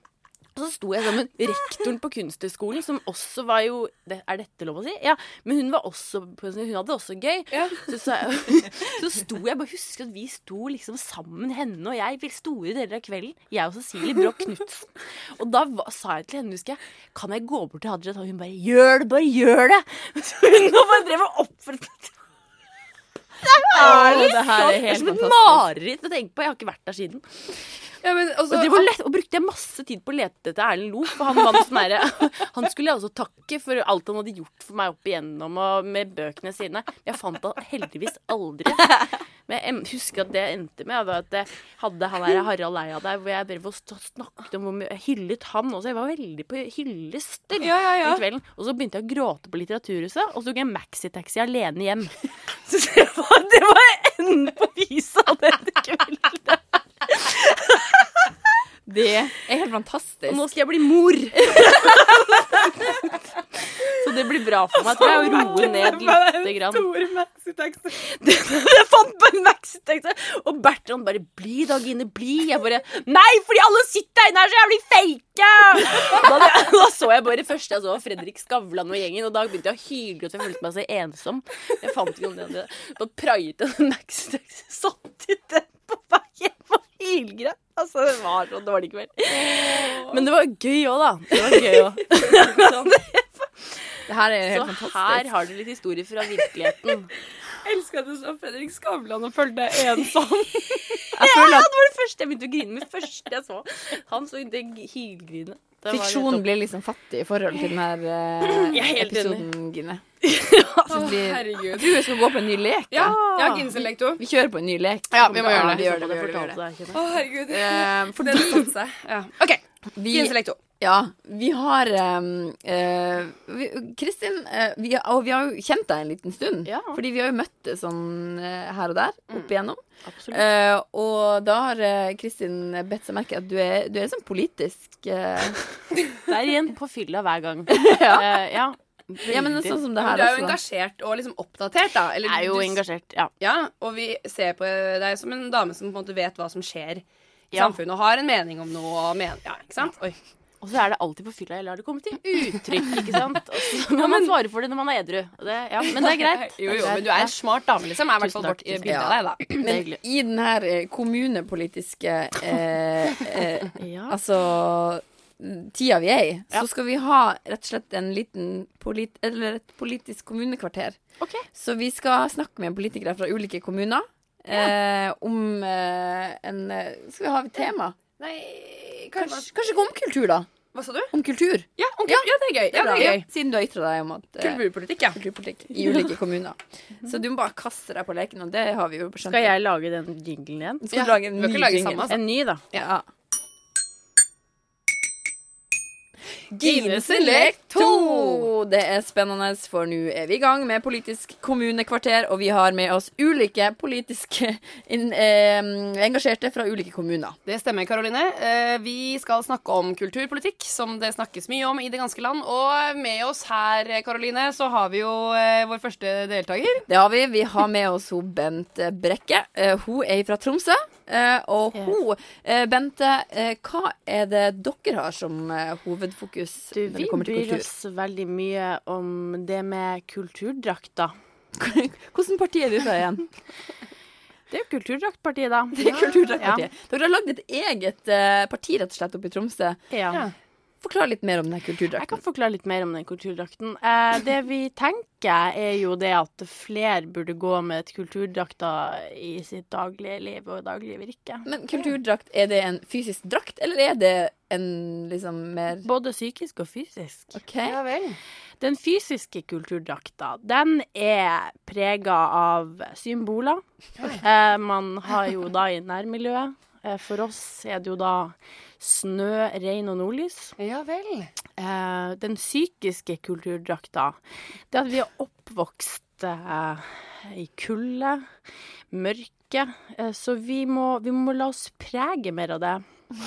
Og så sto jeg sammen med rektoren på Kunsthøgskolen, som også var jo det, Er dette lov å si? Ja. Men hun var også Hun hadde det også gøy. Så, sa jeg, så sto jeg bare husker at vi sto liksom sammen, henne og jeg, i store deler av kvelden. Jeg og Cecilie Broch Knutsen. Og da va- sa jeg til henne, husker jeg, kan jeg gå bort til Hadia? Og hun bare gjør det, bare gjør det! Så hun bare drev og opprettet Åh, det her er Det er helt som et fantastisk. mareritt å tenke på. Jeg har ikke vært der siden. Ja, men også, Og, det var lett, og brukte jeg masse tid på å lete etter Erlend Lo. For han, vant sånn derre- han skulle jeg også takke for alt han hadde gjort for meg opp igjennom og med bøkene sine. Jeg fant han heldigvis aldri. Men jeg em- husker at det jeg endte med, var at jeg hadde han der Harald Eia der, hvor jeg drev og st- snakket om hvor mye jeg hyllet han også. Jeg var veldig på hyllester Ja, ja, ja. den kvelden. Og så begynte jeg å gråte på Litteraturhuset, og så tok jeg maxitaxi alene hjem. Så det var, det var enden på visa denne kvelden. Det er helt fantastisk. Og nå skal jeg bli mor! så det blir bra for meg. Tror jeg å roe ned lite grann. Jeg fant bare en maxi, tenkte jeg. Og Bertrand bare 'Bli da, Gine, bli'. Jeg bare 'Nei, fordi alle sitter inne her, så jeg blir fake'. Da, da så jeg bare først jeg så Fredrik Skavlan og gjengen, og da begynte jeg å hylgråte. for Jeg følte meg så ensom. Jeg fant ikke noen andre. Da praiet jeg en maxi, satt i den på vei hjem og hylgråt. Altså, det var så dårlig kveld. Men det var gøy òg, da. Det var gøy også. Det her er Så helt fantastisk. her har du litt historie fra virkeligheten. Jeg elsker at du så Fredrik Skavlan og følte deg ensom. Jeg føler at... Ja, det var det første jeg begynte å grine med. første jeg så han, så det hylgrinet. Det var litt Fiksjon opp- blir liksom fattig i forhold til den her eh, Jeg er helt episoden, Gine. Å, herregud. Du jeg skal gå på en ny lek. Ja, da. jeg har ginselek to. Vi kjører på en ny lek. Ja, vi må gjøre det. Vi gjør det, vi Jeg gjør det, vi gjør fortalte det. deg ikke det. Å, herregud. Eh, For den satte seg. Ja. OK. vi, Ginselek to. ja, vi har um, eh, vi- Kristin, eh, vi, har- og vi har jo kjent deg en liten stund. Ja. Mm. Fordi vi har jo møtt deg sånn eh, her og der opp igjennom. Absolutt. Eh, og da har eh, Kristin bedt seg merke at du er, du er sånn politisk eh, Det er igjen på fylla hver gang. ja. Eh, ja. ja, men sånn som det Du her er jo også. engasjert og liksom oppdatert, da. Eller Jeg er jo du- engasjert, ja. Ja, og vi ser på deg som en dame som på en måte vet hva som skjer i Ja. samfunnet, og har en mening om noe. Og men ja, ikke sant? Oi. Og så er det alltid på fylla jeg lar det komme til uttrykk, ikke sant. Og så må man svare for det når man er edru. Og det, ja, men det er greit. Jo, jo, men du er en smart dame, liksom. Er i hvert fall Tusen vårt takk, eh, tusen bilde av deg, da. Det er Men hyggelig. i den her eh, kommunepolitiske eh, eh, Ja. Altså tida vi er i, Ja. så skal vi ha rett og slett en liten polit, eller et politisk kommunekvarter. Ok. Så vi skal snakke med politikere fra ulike kommuner eh, om eh, en eh, Skal vi ha et tema? Nei, Kanskje, kanskje kanskje om kultur, da? Hva sa du? Om kultur. Ja, om kul- ja, det er gøy. Det Ja, er det bra. er gøy. Siden du har ytra deg om at eh, Kulturpolitikk, ja. kulturpolitikk i ulike kommuner. Så du må bare kaste deg på leken, og det har vi jo skjønt. Skal jeg lage den jinglen igjen? Skal du Ja, lage en vi må ikke ny lage jingle? samme, altså. En ny, da. Ja. Gines lek to! Det er spennende, for nå er vi i gang med politisk kommunekvarter, og vi har med oss ulike politiske inn- eh, engasjerte fra ulike kommuner. Det stemmer, Karoline. Eh, Vi skal snakke om kulturpolitikk, som det snakkes mye om i det ganske land. Og med oss her, Karoline, så har vi jo eh, vår første deltaker. Det har vi. Vi har med oss hun Bent Brekke. Eh, hun er fra Tromsø. Eh, og hun, eh, Bente, eh, hva er det dere har som eh, hovedfokus Du, når vi det kommer til bryr kultur? oss veldig mye om det med kulturdrakta. Hvilket parti er du fra igjen? Det er jo kulturdraktpartiet, da. Det er Kulturdraktpartiet. Dere har lagd et eget eh, parti rett og slett oppe i Tromsø. Ja. Ja. Forklar litt mer om den kulturdrakten. Jeg kan forklare litt mer om den kulturdrakten. Eh, det vi tenker, er jo det at flere burde gå med et kulturdrakta i sitt daglige liv og daglige virke. Men kulturdrakt, er det en fysisk drakt, eller er det en liksom mer Både psykisk og fysisk. OK? Ja vel. Den fysiske kulturdrakta, den er prega av symboler. Eh, man har jo da i nærmiljøet. Eh, for oss er det jo da snø, regn og nordlys. Ja vel. eh, den psykiske kulturdrakta. Det at vi er oppvokst eh, i kulde, mørke. Eh, så vi må, vi må la oss prege mer av det.